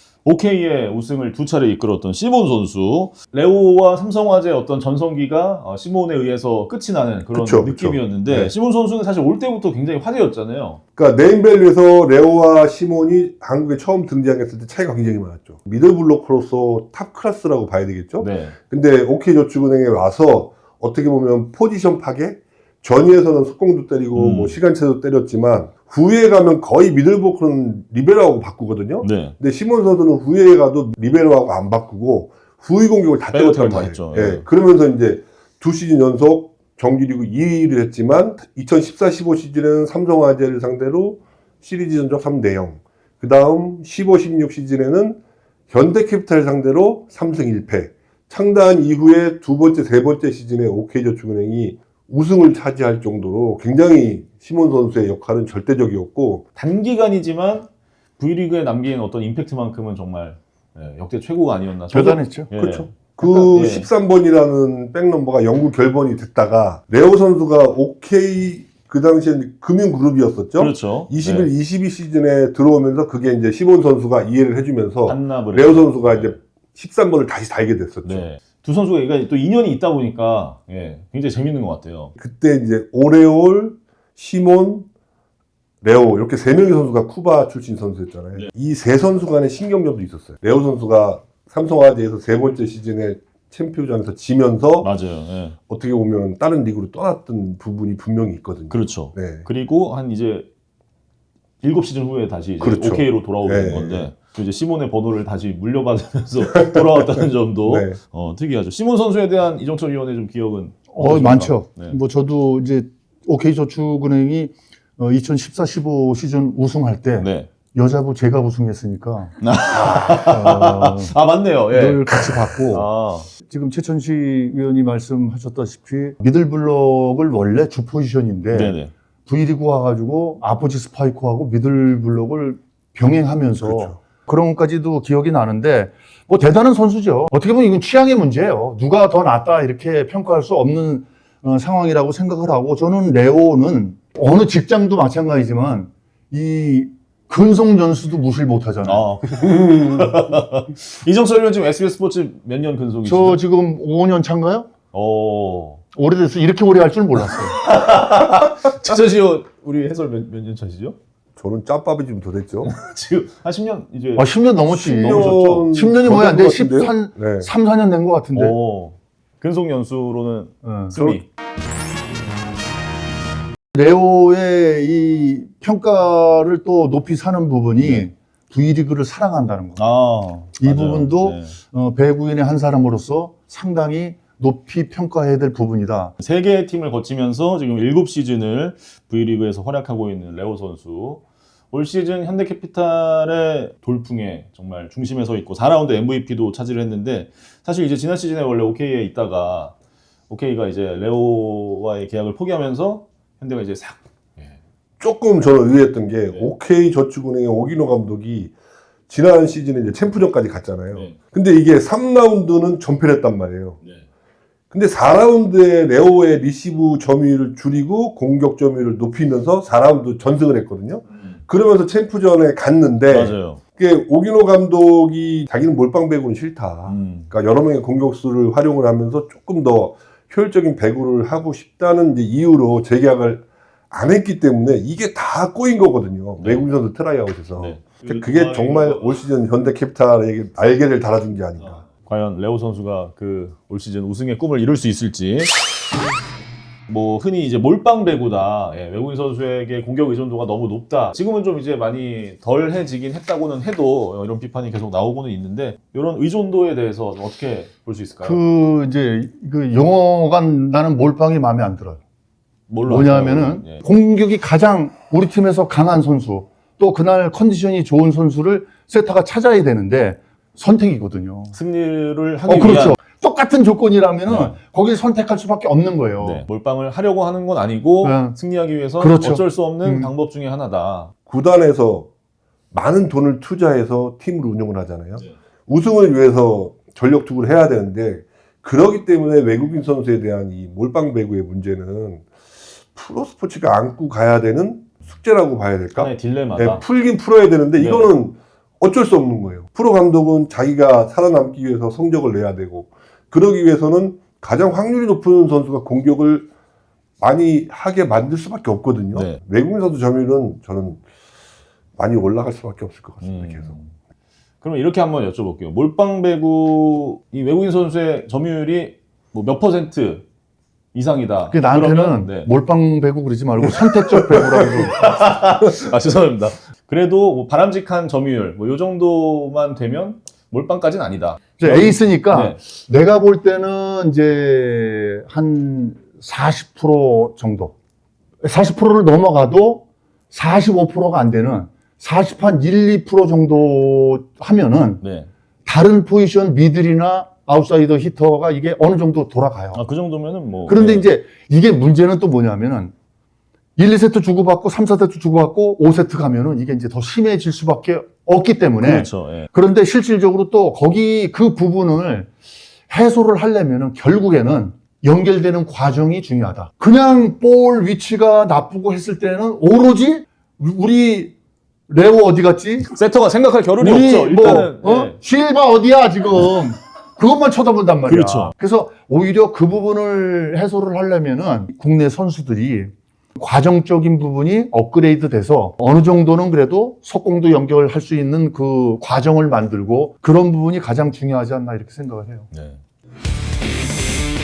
OK의 우승을 두 차례 이끌었던 시몬 선수. 레오와 삼성화재 어떤 전성기가 어, 시몬에 의해서 끝이 나는 그런 그쵸, 그쵸. 느낌이었는데 네. 시몬 선수는 사실 올 때부터 굉장히 화제였잖아요. 그러니까 네임밸류에서 레오와 시몬이 한국에 처음 등장했을 때 차이가 굉장히 많았죠. 미들블로커로서 탑 클래스라고 봐야 되겠죠. 네. 근데 OK저축은행에 와서 어떻게 보면 포지션 파괴? 전위에서는 속공도 때리고 음. 뭐 시간차도 때렸지만 후위에 가면 거의 미들브로커는 리베로하고 바꾸거든요. 네. 근데 시몬 선수는 후위에 가도 리베로하고 안 바꾸고 후위 공격을 다 말이에요. 했죠. 예. 예. 그러면서 이제 두 시즌 연속 정규리그 2위를 했지만 2014-15 시즌에는 삼성화재를 상대로 시리즈 전적 3대 0. 그 다음 15-16 시즌에는 현대캐피탈 상대로 3승 1패. 창단 이후에 두 번째, 세 번째 시즌에 OK저축은행이 우승을 차지할 정도로 굉장히 시몬 선수의 역할은 절대적이었고 단기간이지만 V리그에 남긴 어떤 임팩트만큼은 정말 예, 역대 최고가 아니었나. 저도- 대단했죠. 예. 그렇죠. 그 약간, 예. 13번이라는 백넘버가 영구 결번이 됐다가 레오 선수가 OK 그 당시에 금융그룹이었었죠. 그렇죠. 21, 네. 22 시즌에 들어오면서 그게 이제 시몬 선수가 이해를 해주면서 반납을 레오 했죠. 선수가 네. 이제 13번을 다시 달게 됐었죠. 네. 두 선수가 그러니까 또 인연이 있다 보니까 예, 굉장히 재밌는 것 같아요. 그때 이제 오레올, 시몬, 레오 이렇게 세 명의 선수가 쿠바 출신 선수였잖아요. 네. 이세 선수 간의 신경전도 있었어요. 레오 선수가 삼성화재에서 세 번째 시즌에 챔피언전에서 지면서 맞아요. 예. 어떻게 보면 다른 리그로 떠났던 부분이 분명히 있거든요. 그렇죠. 네. 그리고 한 이제 7시즌 후에 다시 이제 그렇죠. OK로 돌아오는 네. 건데 또 이제 시몬의 번호를 다시 물려받으면서 돌아왔다는 점도 네. 어, 특이하죠. 시몬 선수에 대한 이정철 위원의 좀 기억은 어? 많죠. 네. 뭐 저도 이제 OK저축은행이 어, 2014-15 시즌 우승할 때 네. 여자부 제가 우승했으니까 어, 아 맞네요. 예. 늘 같이 봤고 아, 지금 최천식 위원이 말씀하셨다시피 미들블록을 원래 주 포지션인데 네네. V리그 와가지고 아포지 스파이커하고 미들블록을 병행하면서 그렇죠. 그런 것까지도 기억이 나는데 뭐 대단한 선수죠. 어떻게 보면 이건 취향의 문제예요. 누가 더 낫다 이렇게 평가할 수 없는 어, 상황이라고 생각을 하고 저는 레오는 어느 직장도 마찬가지지만 이 근속 연수도 무시를 못하잖아요. 아. 이정철 의원 지금 SBS 스포츠 몇 년 근속이시죠? 저 지금 5년 차인가요? 오. 오래돼서 이렇게 오래 할 줄 몰랐어요. 최저시오 우리 해설 몇년 차시죠? 저는 짬밥이 좀더 됐죠. 지금 한 10년 이제 아, 10년 넘었지. 10년 10년이 뭐야? 안 돼. 것 같은데요? 13, 네. 3, 4년 된 것 같은데. 오. 근속 연수로는 어. 승리. 레오의 이 평가를 또 높이 사는 부분이 네. V리그를 사랑한다는 거. 아. 이 맞아요. 부분도 네. 어, 배구인의 한 사람으로서 상당히 높이 평가해야 될 부분이다. 세 개의 팀을 거치면서 지금 7시즌을 V리그에서 활약하고 있는 레오 선수. 올 시즌 현대캐피탈의 돌풍에 정말 중심에 서 있고 4라운드 MVP도 차지를 했는데 사실 이제 지난 시즌에 원래 OK에 있다가 OK가 이제 레오와의 계약을 포기하면서 현대가 이제 싹 조금 저는 의외했던 게 네. OK 저축은행의 오기노 감독이 지난 시즌에 이제 챔프전까지 갔잖아요. 네. 근데 이게 3라운드는 전패를 했단 말이에요. 네. 근데 4라운드에 레오의 리시브 점유율을 줄이고 공격 점유율을 높이면서 4라운드 전승을 했거든요. 그러면서 챔프전에 갔는데 맞아요. 그게 오기노 감독이 자기는 몰빵 배구는 싫다. 음. 그러니까 여러 명의 공격수를 활용을 하면서 조금 더 효율적인 배구를 하고 싶다는 이유로 재계약을 안 했기 때문에 이게 다 꼬인 거거든요. 네. 외국인 선수 트라이아웃에서. 네. 그러니까 그게 정말 올 시즌 현대 캐피탈에게 날개를 달아준 게 아닌가. 어, 과연 레오 선수가 그 올 시즌 우승의 꿈을 이룰 수 있을지. 뭐 흔히 이제 몰빵 배구다. 예, 외국인 선수에게 공격 의존도가 너무 높다. 지금은 좀 이제 많이 덜해지긴 했다고는 해도 이런 비판이 계속 나오고는 있는데 이런 의존도에 대해서 어떻게 볼 수 있을까요? 그 이제 그 용어가 나는 몰빵이 마음에 안 들어요. 뭐냐면은? 예. 공격이 가장 우리 팀에서 강한 선수 또 그날 컨디션이 좋은 선수를 세타가 찾아야 되는데 선택이거든요. 승리를 하기 어, 그렇죠. 위한 똑같은 조건이라면 은 네. 거기를 선택할 수밖에 없는 거예요. 네, 몰빵을 하려고 하는 건 아니고 네. 승리하기 위해서 그렇죠. 어쩔 수 없는 음. 방법 중에 하나다. 구단에서 많은 돈을 투자해서 팀을 운영을 하잖아요. 네. 우승을 위해서 전력 투구를 해야 되는데 그러기 때문에 외국인 선수에 대한 이 몰빵 배구의 문제는 프로 스포츠가 안고 가야 되는 숙제라고 봐야 될까? 하나의 딜레마다. 네, 풀긴 풀어야 되는데 네. 이거는 어쩔 수 없는 거예요. 프로 감독은 자기가 살아남기 위해서 성적을 내야 되고 그러기 위해서는 가장 확률이 높은 선수가 공격을 많이 하게 만들 수밖에 없거든요. 네. 외국인 선수 점유율은 저는 많이 올라갈 수밖에 없을 것 같습니다. 음. 계속. 그럼 이렇게 한번 여쭤볼게요. 몰빵 배구 이 외국인 선수의 점유율이 뭐 몇 퍼센트 이상이다. 그게 나한테는 그러면, 네. 몰빵 배구 그러지 말고 선택적 배구라고 아 죄송합니다. 그래도 뭐 바람직한 점유율 뭐 요 정도만 되면 몰빵까지는 아니다. 이제 에이스니까 네. 내가 볼 때는 이제 한 40% 정도. 40%를 넘어가도 45%가 안 되는 40 한 1, 2% 정도 하면은 네. 다른 포지션 미들이나 아웃사이더 히터가 이게 어느 정도 돌아가요. 아, 그 정도면은 뭐. 그런데 네. 이제 이게 문제는 또 뭐냐면은 1, 2세트 주고받고 3, 4세트 주고받고 5세트 가면은 이게 이제 더 심해질 수밖에 없기 때문에 그렇죠. 예. 그런데 실질적으로 또 거기 그 부분을 해소를 하려면은 결국에는 연결되는 과정이 중요하다. 그냥 볼 위치가 나쁘고 했을 때는 오로지 우리 레오 어디 갔지? 세터가 생각할 겨를이 우리 없죠. 일단은 뭐 어? 예. 실바 어디야 지금? 그것만 쳐다본단 말이야. 그렇죠. 그래서 오히려 그 부분을 해소를 하려면은 국내 선수들이 과정적인 부분이 업그레이드 돼서 어느 정도는 그래도 속공도 연결할 수 있는 그 과정을 만들고 그런 부분이 가장 중요하지 않나 이렇게 생각을 해요. 네.